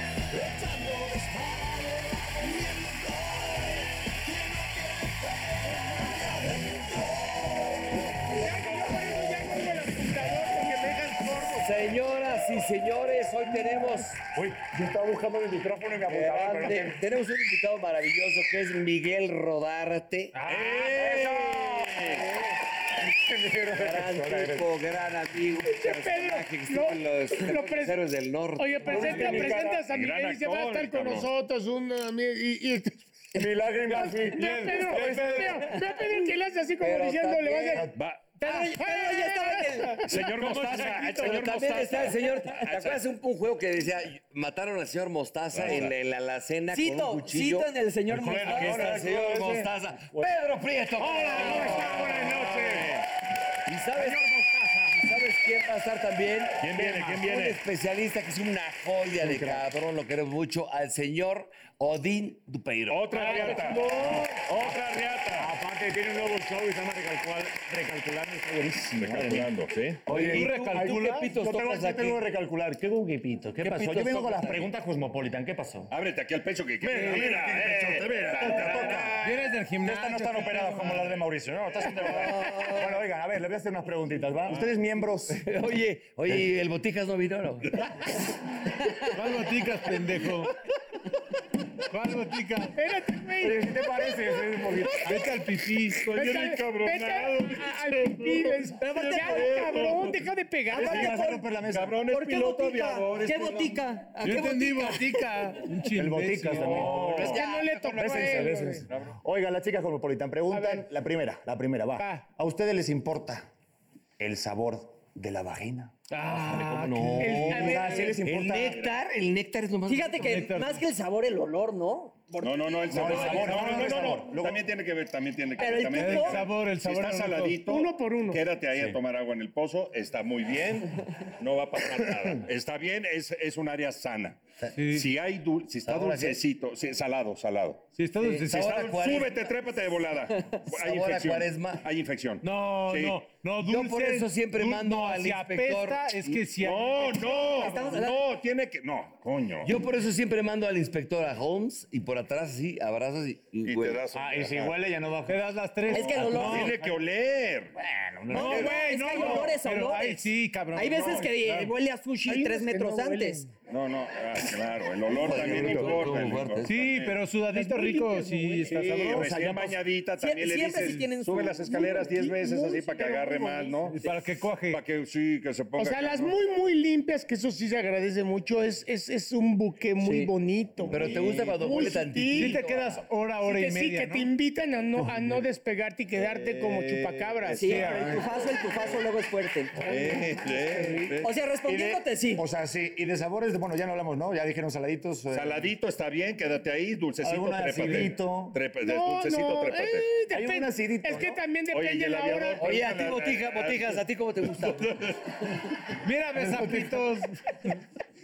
Señoras y señores, hoy tenemos, Uy, yo estaba buscando mi micrófono y me apuntaba, pero no grande- tengo. tenemos un invitado maravilloso que es Miguel Rodarte. Eh, ¡Ah, Gran eso! tipo, gran amigo, personaje que estuvo lo- en los Eh, lo pres- Cruceros del Norte. Oye, presenta, Dominicana, Pues presentas a gran Miguel y se va a actor, estar con cabrón. nosotros. Un, amigo y, este, y- Mi lágrima, sí. Ve a Pedro, este, ve- ve a Pedro que le hace así como Pero diciendo, le va a también- hacer... Va. Pedro, Pedro ya estaba en el... Señor Mostaza, el Pero señor también está el Mostaza. Ah, señor. ¿Te acuerdas un, un juego que decía mataron al señor Mostaza en la, en la alacena Cito, con un cuchillo? cito en el señor Bueno, Mostaza. aquí está el señor Mostaza. Pedro Prieto. Hola, ¿cómo está? Buenas noches. ¿Y sabes, ¿y sabes quién va a estar también? ¿Quién viene? ¿Quién Un viene? especialista que es una joya de cabrón, lo queremos mucho, al señor Odín Dupeiro. Otra riata. Otra riata. Aparte, tiene un nuevo show y se llama Recalcular. Recalcular está buenísimo. Recalculando, ¿sí? Oye, ¿y tú, recalcular? tú qué pitos yo tengo, tocas yo aquí? tengo que recalcular. ¿Qué hubo, Guipito? ¿Qué, pasó? pitos Yo vengo con tocas las aquí? preguntas Cosmopolitan. ¿Qué pasó? Ábrete aquí al pecho que eh. Mira, mira, mira, toca, toca. Vienes del Estas no están operadas como las de Mauricio, ¿no? Estas son de verdad. Bueno, oigan, a ver, les voy a hacer unas preguntitas, ¿va? Ustedes miembros... Oye, oye, el Botijas no vino, ¿no? ¿Cuál boticas, pendejo? ¿Cuál boticas? Espérate, güey. Oye, ¿Qué te parece? Es un poquito- Vete al pipí, soy Vete Pues bien a- vete a- encabronado. a- al pibes. Ya, cabrón, deja de pegar. Es que vas a romper la mesa. Cabrón, es ¿Por qué piloto botica? aviador. es ¿Qué piloto- botica? ¿A Yo qué entendí botica. Un El boticas también. Es que no le tocó a Bésense, él, bésense. Oiga, las chicas cosmopolitan preguntan. La primera, la primera, va. Va. ¿A ustedes les importa el sabor de la vagina? Ah, No. El- a ver, Ah, sí les El importa. néctar, el néctar es lo más. Fíjate que más que el sabor, el olor, ¿no? Porque No, no, no, el sabor. el sabor, no, no, no, el no, sabor. no, Luego- También tiene que ver, también tiene que Pero ver. el también tipo- tiene que ver. El sabor, el sabor Si está al rato. saladito. Uno por uno. Quédate ahí a tomar agua en el pozo, está muy bien, no va a pasar nada. Está bien, es, es un área sana. Si, hay dul- si está Sabor a qué? dulcecito, sí, salado, salado. Si estás Si dulce. Sabor está a dul- cuaresma. súbete, trépate de volada. Hay a infección. cuaresma. Hay infección. No, Sí. no, no, dulce. Yo por eso siempre dul- mando no, al si inspector. apesta, es que si... No, no, Estamos hablando- no, tiene que. No, coño. Yo por eso siempre mando al inspector a Holmes y por atrás así, abrazas y, y y te huele. das. Ah, y si huele ya no va a Te das las tres. Es que el olor- No, Tiene que oler. No, pero güey, es no, que hay no. olores, Pero, olores. ay, sí, cabrón. Hay veces no, que claro. huele a sushi tres metros antes. No, no, ah, claro, el olor Oye, también bruto, importa. bruto, el fuerte. olor Sí, también. pero sudadito rico, sí, está Sí, sabroso. recién bañadita también le siempre dices, sí tienen su- sube las escaleras 10 veces así para que agarre más, ¿no? Y Para que coaje. Para que sí, que se ponga. O sea, las cabrón. muy, muy limpias, que eso sí se agradece mucho, es, es, es un buque muy Sí. bonito. Pero te gusta cuando Muy huele sutil. tantito. Sí te quedas hora, ah. Sí, hora que y sí, media, que ¿no? te invitan a no, a no despegarte y quedarte como chupacabras. Eh, Sí, pero el tufazo, el tufazo luego es fuerte. eh. O sea, respondiéndote sí. O sea, sí. Y de sabores, bueno, ya no hablamos, ¿no? Ya dijeron saladitos. eh, Saladito está bien, quédate ahí, dulcecito, Algún trépate. acidito. Trépate, No, dulcecito, no, trépate. eh, Hay un depende- acidito, Es que ¿no? también Oye, y depende el la hora. aviador. Oye, a ti, botija, botijas, ¿a ti cómo te gusta? Mira, besapitos.